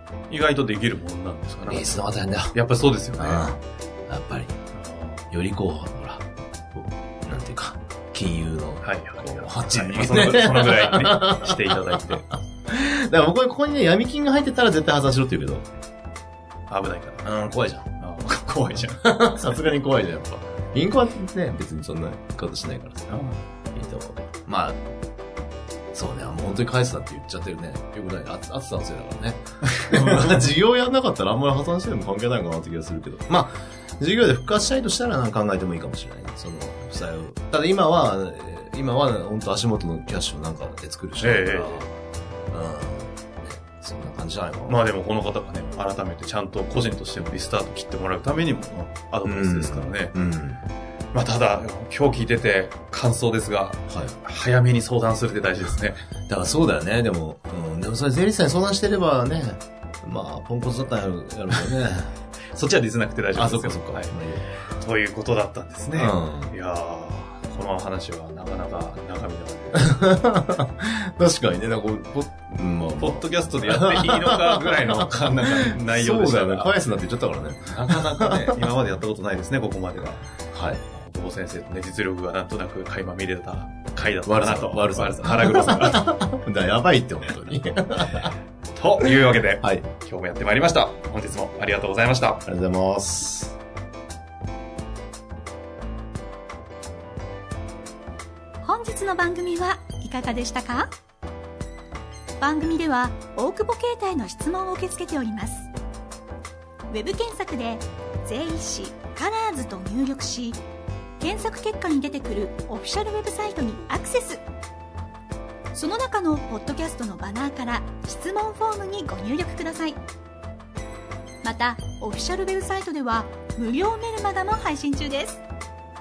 意外とできるもんなんですかリーね。スの方が大変だ。やっぱりそうですようん。ね。やっぱり、よりこう、ほら、こうなんていうか、金融の、はいはいはい。こっちにまあそのそのぐらいね、していた だいて、危だから僕はここにね、闇金が入ってたら絶対破産しろって言うけないかど。うん、怖いじゃら。あー怖いじゃん。ん。さすがに怖いじゃん、やっぱ。銀行はね、別にそんな言い方しないからさ。いいと思うけど。まあ、そうね、もう本当に返すなって言っちゃってるね。よくない。あ暑さのせいだから ね。事業やんなかったらあんまり破産しても関係ないかなって気がするけど。まあ、事業で復活したいとしたらなんか考えてもいいかもしれない、ね。その、負債を。ただ今は、えー今は本当足元のキャッシュをなんかで作るし、ええうん。ねそんな感じじゃないかな。まあでもこの方がね、改めてちゃんと個人としてのリスタート切ってもらうためにも、アドバイスですからね。うん。はまあただ、今日聞いてて感想ですが、い。早めに相談するって大事ですね。だからそうだよね、でも。うん、でもそれ税理士さんに相談してればね、まあ、ポンコツだったらやるや るけどね。そっちはディスなくて大丈夫ですよ。はいはい。ということだったんですね。うん。いやー、この話はなかなか中 身が。確かにね、なんかこう、ポッ、うんまあ、ポッドキャストでやっていいのかぐらいのなんか内容でしそうただよね、か返すなって言っちゃったからね。ら、なかなかね、今までやったことないですね、ここまでは。はい。久保先生とね、実力がなんとなく垣間見れた回だったなと。悪さ悪さ腹黒さが。だ からやばいって、本当に。はい。 というわけで、ありが今日もやってまいりました。本日もありがとうございました。とうございます。本日の番組はいかがでしたか番組では大久保携帯の質問を受け付けておりますウェブ検索で「税理士カラーズと入力し検索結果に出てくるオフィシャルウェブサイトにアクセスその中のポッドキャストのバナーから質問フォームにご入力くださいまたオフィシャルウェブサイトでは無料メルマガも配信中です